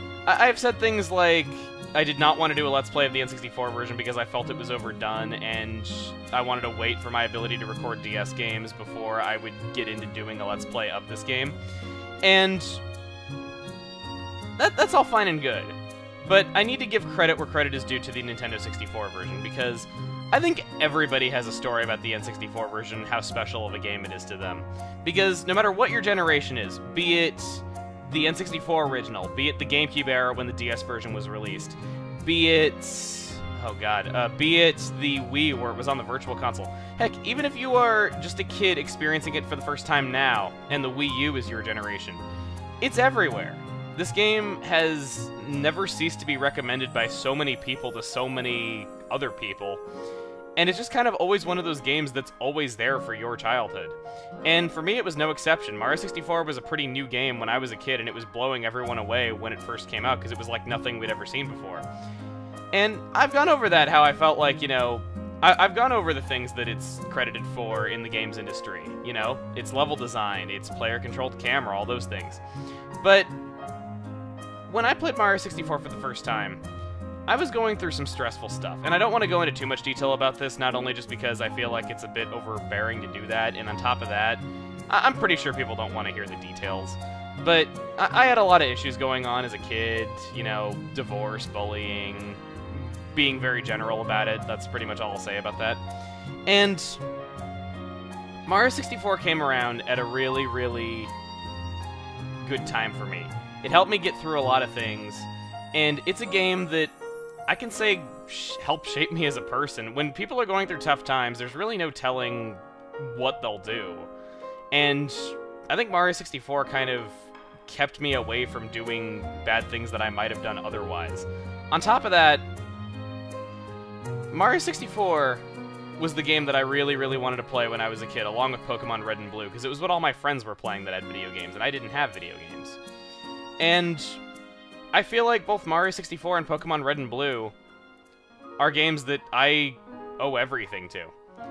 I- I've said things like I did not want to do a Let's Play of the N64 version because I felt it was overdone, and I wanted to wait for my ability to record DS games before I would get into doing a Let's Play of this game. And that, that's all fine and good. But I need to give credit where credit is due to the Nintendo 64 version because I think everybody has a story about the N64 version and how special of a game it is to them. Because no matter what your generation is, be it the N64 original, be it the GameCube era when the DS version was released, be it oh god, uh, be it the Wii where it was on the Virtual Console. Heck, even if you are just a kid experiencing it for the first time now, and the Wii U is your generation, it's everywhere. This game has never ceased to be recommended by so many people to so many other people. And it's just kind of always one of those games that's always there for your childhood. And for me, it was no exception. Mario 64 was a pretty new game when I was a kid, and it was blowing everyone away when it first came out because it was like nothing we'd ever seen before. And I've gone over that, how I felt like, you know, I- I've gone over the things that it's credited for in the games industry. You know, its level design, its player controlled camera, all those things. But when I played Mario 64 for the first time, I was going through some stressful stuff, and I don't want to go into too much detail about this, not only just because I feel like it's a bit overbearing to do that, and on top of that, I- I'm pretty sure people don't want to hear the details. But I, I had a lot of issues going on as a kid, you know, divorce, bullying, being very general about it. That's pretty much all I'll say about that. And Mario 64 came around at a really, really good time for me. It helped me get through a lot of things, and it's a game that I can say sh- helped shape me as a person. When people are going through tough times, there's really no telling what they'll do. And I think Mario 64 kind of kept me away from doing bad things that I might have done otherwise. On top of that, Mario 64 was the game that I really, really wanted to play when I was a kid, along with Pokemon Red and Blue, because it was what all my friends were playing that had video games, and I didn't have video games. And I feel like both Mario 64 and Pokemon Red and Blue are games that I owe everything to.